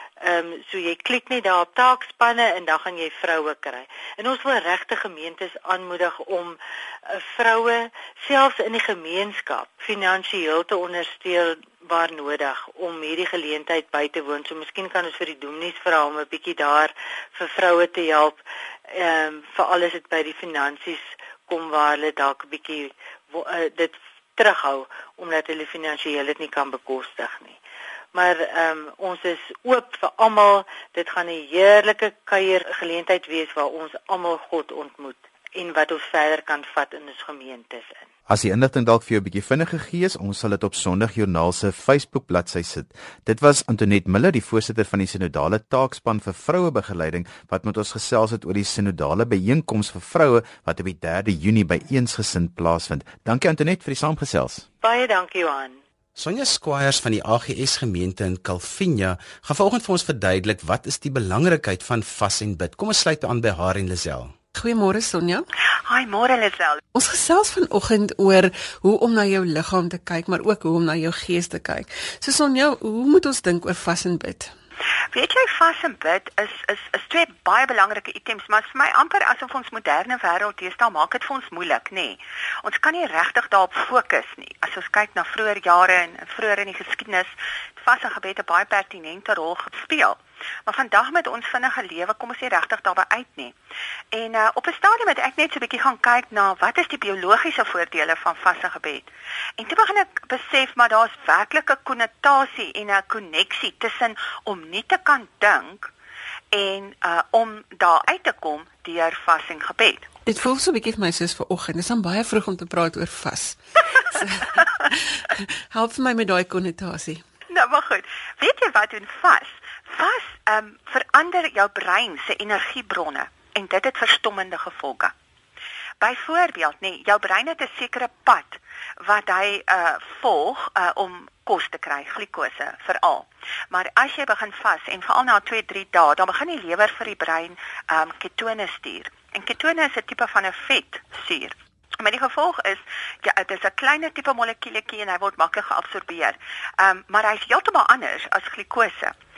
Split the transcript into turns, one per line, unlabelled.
Ehm um, so jy klik net daar op taakspanne en dan gaan jy vroue kry. En ons wil regte gemeentes aanmoedig om uh, vroue selfs in die gemeenskap finansiëel te ondersteun waar nodig om hierdie geleentheid by te woon. So miskien kan ons vir die dominees vra om 'n bietjie daar vir vroue te help. Ehm um, vir alles dit by die finansies kom waar hulle dalk 'n bietjie uh, dit terughou omdat hulle finansiëel dit nie kan bekostig nie maar ehm um, ons is oop vir almal. Dit gaan 'n heerlike kuier geleentheid wees waar ons almal God ontmoet en wat ons verder kan vat in ons gemeentes in.
As die inligting dalk vir jou 'n bietjie vinniger is, ons sal dit op Sondagjoernaal se Facebook bladsy sit. Dit was Antoinette Miller, die voorsitter van die Sinodale Taakspan vir Vrouebegeleiding, wat met ons gesels het oor die Sinodale byeenkoms vir vroue wat op die 3de Junie by Eensgesind plaasvind. Dankie Antoinette vir die saamgesels.
Baie dankie Johan.
Sonja Squires van die AGS gemeente in Calvinia gaan vanoggend vir ons verduidelik wat is die belangrikheid van vas en bid. Kom ons sluit aan by haar en Lisel.
Goeiemôre Sonja.
Hi, môre Lisel.
Ons gesels vanoggend oor hoe om na jou liggaam te kyk, maar ook hoe om na jou gees te kyk. So Sonja, hoe moet ons dink oor vas en bid?
Weet jy vas en bid is is is twee baie belangrike items, maar vir my amper asof ons moderne wêreld teestel maak dit vir ons moeilik, nê. Nee. Ons kan nie regtig daarop fokus nie. As ons kyk na vroeë jare en vroeër in die geskiedenis, het vas en gebed 'n baie pertinente rol gespeel. Maar vandag met ons vinnige lewe kom ons nie regtig daarby uit nie. En uh, op 'n stadium het ek net so 'n bietjie gaan kyk na wat is die biologiese voordele van vaste gebed. En toe begin ek besef maar daar's werklik 'n konnotasie en 'n koneksie tussen om nie te kan dink en uh, om daar uit te kom deur vas en gebed.
Dit voel so 'n bietjie vir my soos ver oggend. Dit is dan baie vroeg om te praat oor vas. So, help my met daai konnotasie.
Nou, maar goed. Weet jy wat doen vas? Vas ehm um, verander jou brein se energiebronne en dit het verstommende gevolge. Byvoorbeeld, nee, jou brein het 'n sekere pad wat hy uh volg uh om kos te kry, glikose veral. Maar as jy begin vas en veral na 2-3 dae, dan begin die lewer vir die brein um ketone stuur. En ketone is 'n tipe van 'n vetsuur. Maar die gevolg is ja, dit is 'n kleiner tipe molekuuletjie en hy word maklik geabsorbeer. Um maar hy's heeltemal anders as glikose.